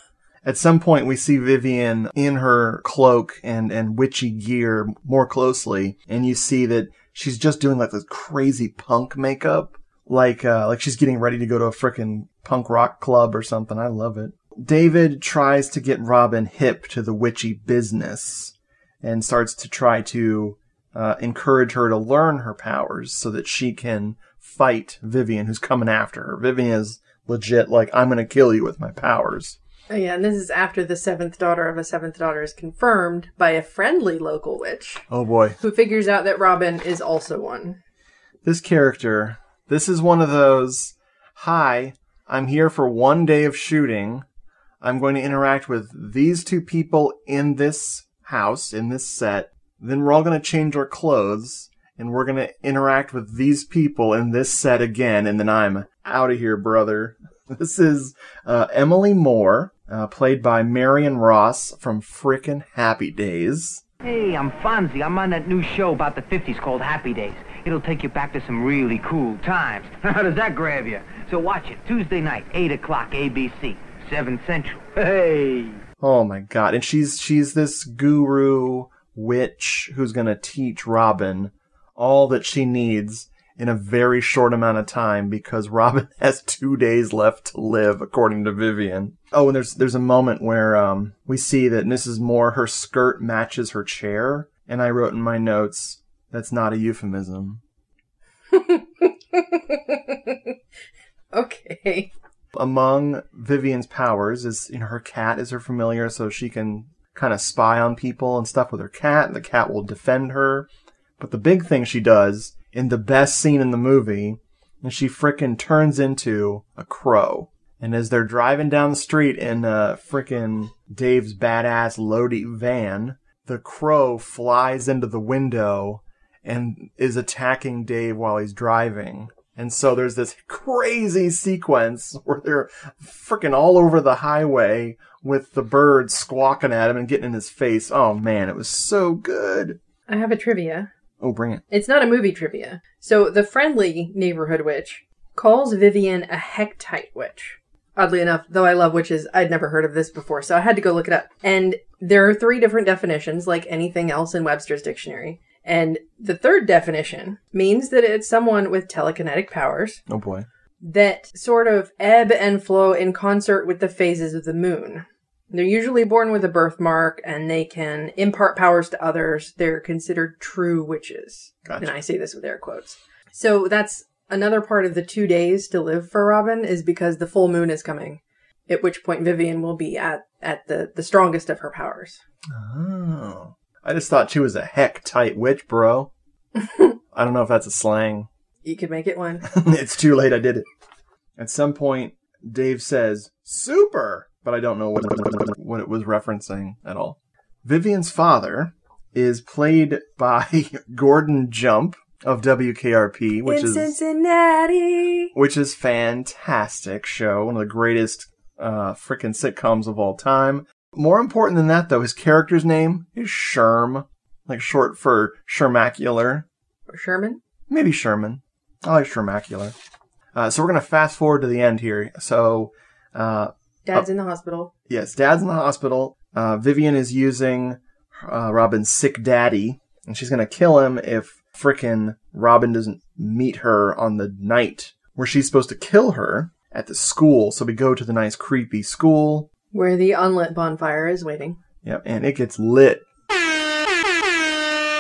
At some point, we see Vivian in her cloak and, and witchy gear more closely, and you see that she's just doing like this crazy punk makeup, like uh, like she's getting ready to go to a frickin' punk rock club or something. I love it. David tries to get Robin hip to the witchy business and starts to try to uh, encourage her to learn her powers so that she can fight Vivian, who's coming after her. Vivian is legit like, I'm going to kill you with my powers. Oh, yeah, and this is after the seventh daughter of a seventh daughter is confirmed by a friendly local witch Oh boy. who figures out that Robin is also one. This character, this is one of those, hi, I'm here for one day of shooting. I'm going to interact with these two people in this house, in this set. Then we're all going to change our clothes and we're going to interact with these people in this set again. And then I'm out of here, brother. This is uh, Emily Moore, uh, played by Marion Ross from frickin' Happy Days. Hey, I'm Fonzie. I'm on that new show about the 50s called Happy Days. It'll take you back to some really cool times. How does that grab you? So watch it Tuesday night, 8 o'clock, ABC, 7 Central. Hey! Oh my god. And she's she's this guru witch who's going to teach Robin all that she needs in a very short amount of time because Robin has 2 days left to live according to Vivian. Oh, and there's there's a moment where um we see that Mrs. Moore her skirt matches her chair and I wrote in my notes that's not a euphemism. okay. Among Vivian's powers is you know her cat is her familiar, so she can kind of spy on people and stuff with her cat. And the cat will defend her. But the big thing she does in the best scene in the movie is she frickin' turns into a crow. And as they're driving down the street in uh, frickin' Dave's badass Lodi van, the crow flies into the window and is attacking Dave while he's driving. And so there's this crazy sequence where they're freaking all over the highway with the bird squawking at him and getting in his face. Oh man, it was so good. I have a trivia. Oh, bring it. It's not a movie trivia. So the friendly neighborhood witch calls Vivian a Hectite witch. Oddly enough, though I love witches, I'd never heard of this before, so I had to go look it up. And there are three different definitions, like anything else in Webster's dictionary. And the third definition means that it's someone with telekinetic powers Oh boy. that sort of ebb and flow in concert with the phases of the moon. They're usually born with a birthmark and they can impart powers to others. They're considered true witches. Gotcha. And I say this with air quotes. So that's another part of the two days to live for Robin is because the full moon is coming, at which point Vivian will be at, at the, the strongest of her powers. Oh. I just thought she was a heck tight witch, bro. I don't know if that's a slang. You could make it one. it's too late. I did it. At some point, Dave says, super, but I don't know what, what it was referencing at all. Vivian's father is played by Gordon Jump of WKRP, which in is Cincinnati. which is fantastic show, one of the greatest uh, frickin' sitcoms of all time. More important than that, though, his character's name is Sherm, like short for Shermacular. Or Sherman? Maybe Sherman. I like Shermacular. Uh, so we're gonna fast forward to the end here. So, uh, Dad's in the hospital. yes, Dad's in the hospital. Uh, Vivian is using uh, Robin's sick daddy, and she's gonna kill him if frickin' Robin doesn't meet her on the night where she's supposed to kill her at the school. So we go to the nice creepy school. Where the unlit bonfire is waiting. Yep, and it gets lit.